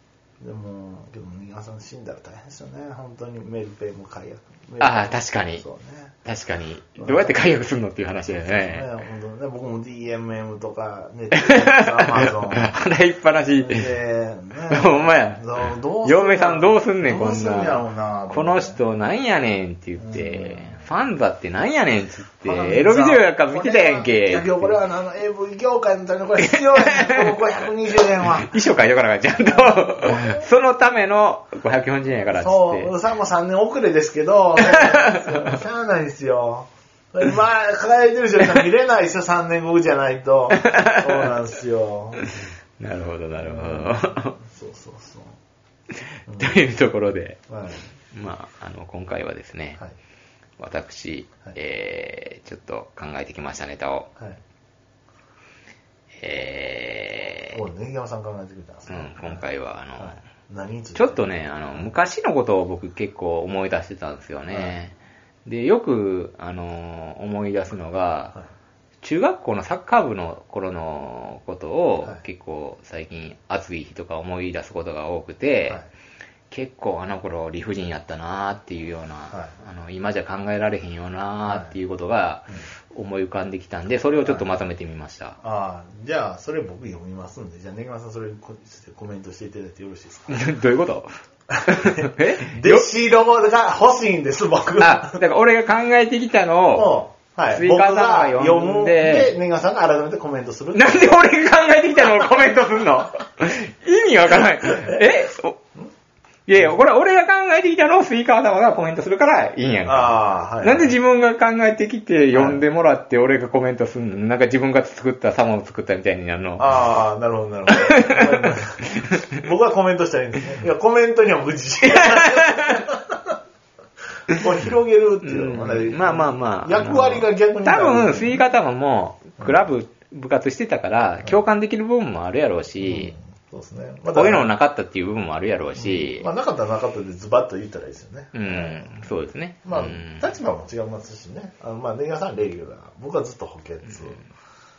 うん。でも、でも、新川さん死んだら大変ですよね。本当にメールペイも解約。ああ、確かに。そうね。確かに。どうやって解約するのっていう話だよねね。本当ね、僕も DMM とか、 ネットアマゾン。払いっぱなし。で、ほんまやどうどうすんね嫁さんどうすんねん、こどうんすんねやろうなな。この人なんやねんって言ってうん、ファンザってなんやねんっつって、まあエロビデオやから見てたやんけ。これはこれはあの AV 業界のためのこれ必要や ねん。ここ120円は。衣装変えとかなあかんちゃんと、 そのための540円やからっつっそう、て。さんも3年遅れです けど、しゃあないですよ。まあ、輝いてる人しか見れないですよ、3年後じゃないと。そうなんです よ。なるほど、なるほそうそうそう。ど。というところで、はい。まあ、あの、今回はですね、はい。私、はいえー、ちょっと考えてきましたネタを。はい。えおい、ネギ山さん考えてくれたんですー、うか、ん、今回はあの、はい、何についてちょっとね、あの、昔のことを僕結構思い出してたんですよね。で、よく、あの、思い出すのはが、中学校のサッカー部の頃のことをはい結構最近暑い日とか思い出すことが多くい。て、はい。結構あの頃理不尽やったなーっていうような、はいあの今じゃ考えられへんよなーっていうことが思い浮かんできたんで、それをちょっとまとめてみました。ああ、じゃあ、それ僕読みますんで、じゃあ、ネギ山さんそれについてコメントしていただいてよろし いですかどういうこと え弟子ロボが欲しいんです、僕。あ、だから俺が考えてきたのを、もう、はい。追加さん僕がが読読んむでで、ネギさんが改めてコメントする。なんで俺が考えてきたのをコメントすんの意味わからない。えおいやいや、これは俺が考えてきたのをスイカ頭がコメントするからいいんやんか。ああ、はい。なんで自分が考えてきて読んでもらって俺がコメントするのなんか自分が作った、サモン作ったみたいになるの。ああ、なるほど、なるほど。 僕はコメントしたらいいんですね。いや、コメントには 無事。こう広げるっていうのはうんまあまあまあ。役割が逆にな多る分、スイカ頭も、クラブ、部活してたから、共感できる部分もあるやろうし、そうですね。こういうのななかったっていう部分もあるやろうしま、あ、なかったらなかったでズバッと言ったらいいですよね。うん、そうですね。まうあん、立場も違いますしね。あのまあ、ネギさんはレギュラー。僕はずっと補欠。